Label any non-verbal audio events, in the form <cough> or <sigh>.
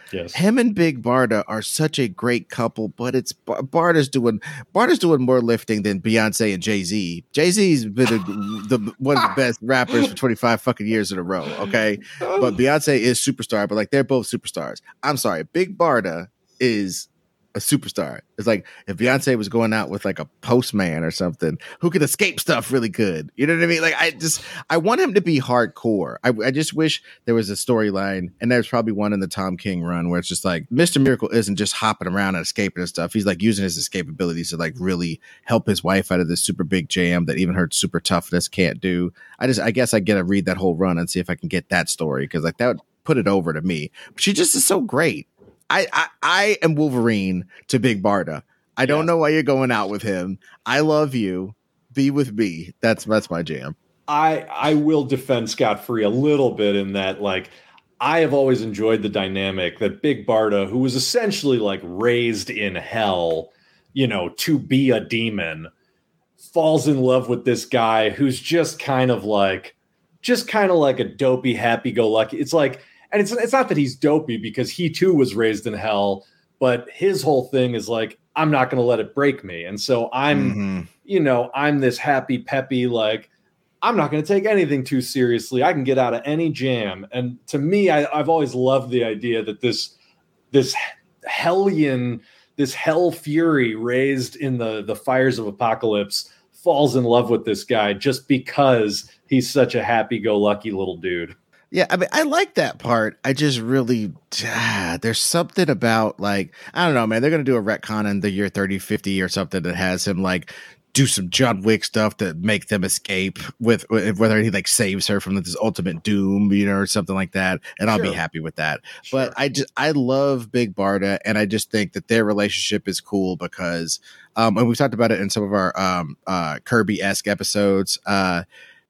Yes. Him and Big Barda are such a great couple, but it's Bar- Barda's doing Barda's doing more lifting than Beyonce and Jay Z. Jay Z's been a, <laughs> the one of the best rappers for twenty five fucking years in a row. Okay, but Beyonce is superstar, but like they're both superstars. I'm sorry, Big Barda is a superstar. It's like if Beyonce was going out with like a postman or something who could escape stuff really good. You know what I mean? Like I just I want him to be hardcore. I, I just wish there was a storyline, and there's probably one in the Tom King run where it's just like Mr. Miracle isn't just hopping around and escaping and stuff. He's like using his escape abilities to like really help his wife out of this super big jam that even her super toughness can't do. I just I guess I get to read that whole run and see if I can get that story because like that would put it over to me. But she just is so great. I, I, I am Wolverine to Big Barda. I don't know why you're going out with him. I love you. Be with me. That's that's my jam. I I will defend Scott Free a little bit in that like I have always enjoyed the dynamic that Big Barda, who was essentially like raised in hell, you know, to be a demon, falls in love with this guy who's just kind of like just kind of like a dopey happy go lucky. It's like and it's it's not that he's dopey because he too was raised in hell, but his whole thing is like I'm not going to let it break me. And so I'm mm-hmm. you know, I'm this happy peppy like I'm not going to take anything too seriously. I can get out of any jam. And to me, I, have always loved the idea that this this hellion, this hell fury raised in the the fires of apocalypse falls in love with this guy just because he's such a happy-go-lucky little dude. Yeah, I mean, I like that part. I just really, ah, there's something about like, I don't know, man. They're going to do a retcon in the year 30, 50 or something that has him like do some John Wick stuff to make them escape with, with whether he like saves her from this ultimate doom, you know, or something like that. And I'll be happy with that. Sure. But I just, I love Big Barda and I just think that their relationship is cool because, um, and we've talked about it in some of our, um, uh, Kirby esque episodes, uh,